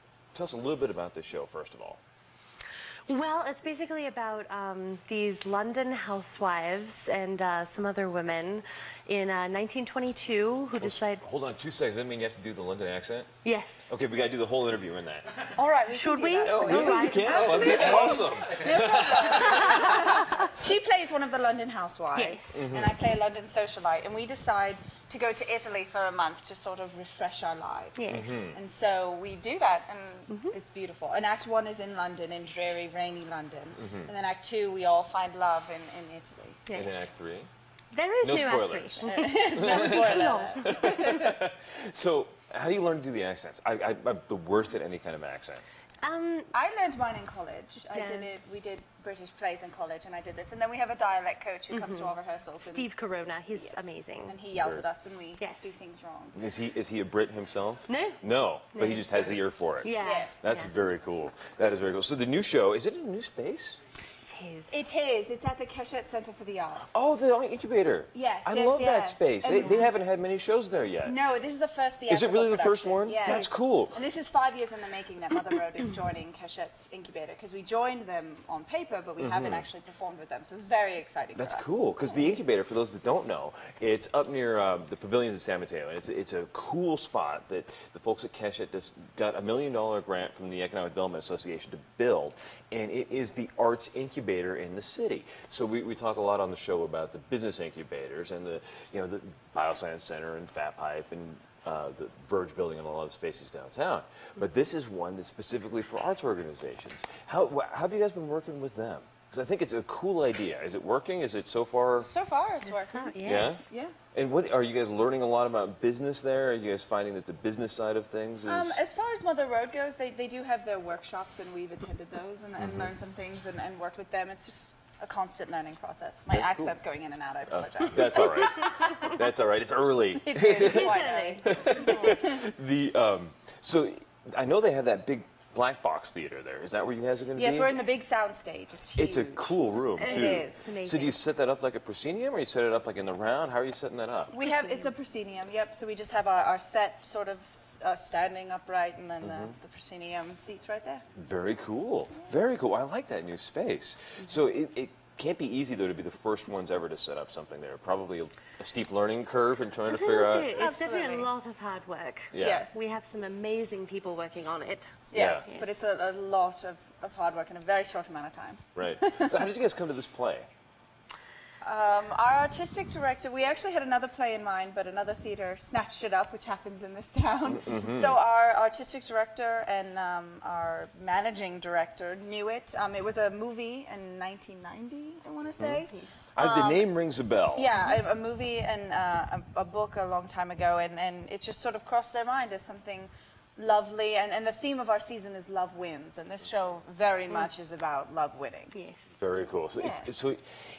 tell us a little bit about this show first of all. Well, it's basically about um, these London housewives and uh, some other women in uh, 1922 who decide. Hold on two seconds. Does that mean you have to do the London accent? Yes. Okay, we got to do the whole interview in that. All right. We Should can do we? that. Oh, really? You can? Oh, that'd be awesome. She plays one of the London housewives, Yes. and I play a London socialite. And we decide to go to Italy for a month to sort of refresh our lives. Yes. Mm-hmm. And so we do that, and mm-hmm. it's beautiful. And Act One is in London, in dreary, rainy London. Mm-hmm. And then Act Two, we all find love in, in Italy. Yes. And in Act Three. There is No no spoilers. Act three. No spoiler. So, how do you learn to do the accents? I, I, I'm the worst at any kind of accent. Um, I learned mine in college. I did it. We did British plays in college, and I did this. And then we have a dialect coach who comes to our rehearsals. and- Steve Corona, he's Yes. amazing. And he yells Very- at us when we Yes. do things wrong. Is he is he a Brit himself? No. No, but he just has the ear for it. Yeah. Yes. That's yeah. very cool. That is very cool. So the new show is it in a new space? It is. It is. It's at the Keshet Center for the Arts. Oh, the incubator. Yes, I yes, love that space. They, they haven't had many shows there yet. No, this is the first Is it really the first one? Yes. That's cool. And this is five years in the making that Mother Road is joining Keshet's incubator because we joined them on paper, but we haven't actually performed with them. So it's very exciting. That's for us. cool because the incubator, for those that don't know, it's up near uh, the pavilions in San Mateo, and it's it's a cool spot that the folks at Keshet just got a million dollar grant from the Economic Development Association to build, and it is the arts incubator in the city. So we, we talk a lot on the show about the business incubators and the you know the Bioscience Center and Fat Pipe and uh, the Verge Building and a lot of spaces downtown. But this is one that's specifically for arts organizations. How, how have you guys been working with them? Because I think it's a cool idea. Is it working? Is it so far? So far, it's It's working. fun, Yeah. yes. Yeah. And what are you guys learning a lot about business there? Are you guys finding that the business side of things is? Um, as far as Mother Road goes, they, they do have their workshops, and we've attended those and, Mm-hmm. and learned some things and, and worked with them. It's just a constant learning process. My That's cool. accent's going in and out. I apologize. that's all right. that's all right. It's early. It is It's quite early. early. The um, so I know they have that big black box theater there. Is that where you guys are going to Yes, be? Yes, we're in the big sound stage. It's huge. It's a cool room too. is. It's amazing. So do you set that up like a proscenium, or you set it up like in the round? How are you setting that up? We have it's a proscenium. Yep. So we just have our, our set sort of uh, standing upright, and then Mm-hmm. the, the proscenium seats right there. Very cool. Very cool. I like that new space. So it, it can't be easy though to be the first ones ever to set up something there. Probably a, a steep learning curve and trying to figure out. bit. It's definitely a lot of hard work. Yeah. Yes. We have some amazing people working on it. Yes. Yeah. But it's a, a lot of, of hard work in a very short amount of time. Right. So how did you guys come to this play? Um, our artistic director, we actually had another play in mind, but another theater snatched it up, which happens in this town. So our artistic director and um, our managing director knew it. Um, it was a movie in 1990, I want to say. Uh, the name rings a bell. Yeah, a, a movie and uh, a, a book a long time ago, and, and it just sort of crossed their mind as something lovely. And, and the theme of our season is love wins, and this show very much is about love winning. Yes. Very cool. So, Yes. it's, so